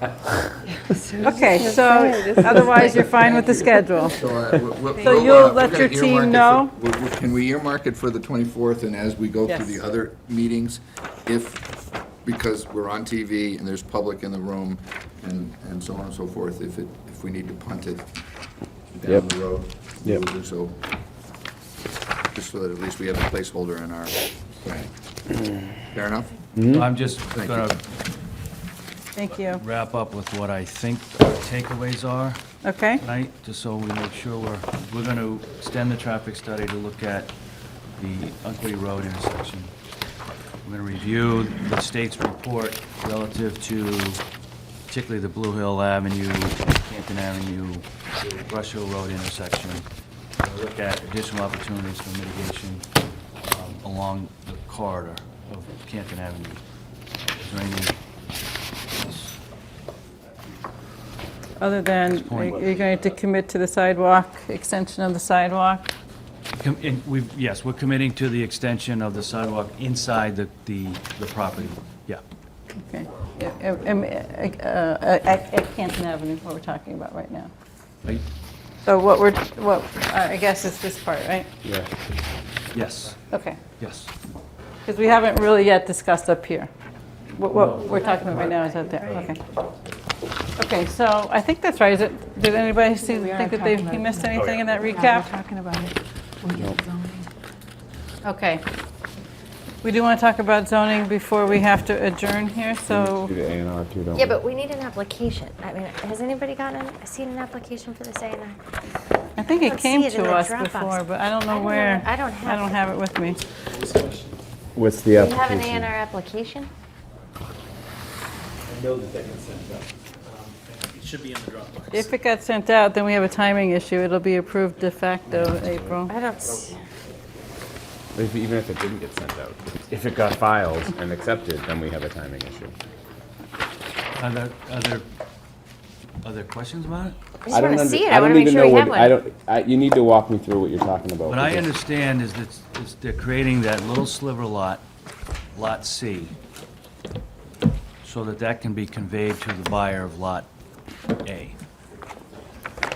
Okay, so otherwise, you're fine with the schedule. So uh, we- we- So we'll, you'll uh, we're let gonna your team earmark it for- we- we- Can we earmark it for the 24th, and as we go through Yes. the other meetings, if, because we're on TV and there's public in the room and, and so on and so forth, if it, if we need to punt it down Yep. the road, we'll Yep. do so. Just so that at least we have a placeholder in our planning. Fair enough? I'm just you. going to Thank you. wrap up with what I think our takeaways are Okay? tonight, just so we make sure we're, we're going to extend the traffic study to look at the Unkley Road intersection. We're going to review the state's report relative to particularly the Blue Hill Avenue, Canton Avenue, Brush Hill Road intersection. We're gonna Look at additional opportunities for mitigation um, along the corridor of Canton Avenue. Is there anything else? Other than, are point. you going to commit to the sidewalk, extension of the sidewalk? Com- and we've- Yes, we're committing to the extension of the sidewalk inside the, the the property, yeah. Okay. Uh, uh, um, uh, uh, At at Canton Avenue, what we're talking about right now. Right? So what we're, what, I guess it's this part, right? Yeah. Yes, Okay. yes. Because we haven't really yet discussed up here. What, what we're talking about right now is up there, okay. Okay, so I think that's right. Is it, did anybody see, We are think that they, talking about he it. missed anything in that Yeah, recap? we're talking about it. We get zoning. Okay. We do want to talk about zoning before we have to adjourn here, so, Do the A and R too, don't Yeah, we? but we need an application. I mean, has anybody gotten, seen an application for this A and R? I think it don't came see it in to that us Dropbox. before, but I don't I know don't where. have- I don't have I don't it. have it with me. What's the Do you have an A application? and R application? I know that they can send it up. Um, It should be in the Dropbox. If it got sent out, then we have a timing issue. It'll be approved de facto April. I don't, s- If- Even if it didn't get sent out. If it got filed and accepted, then we have a timing issue. Are there, are there other questions about it? I just don't want to under- see it. I want to make even sure know we what- have one. I don't, I, you need to walk me through what you're talking about. What I because- understand is that it's- they're creating that little sliver lot, Lot C, so that that can be conveyed to the buyer of Lot A.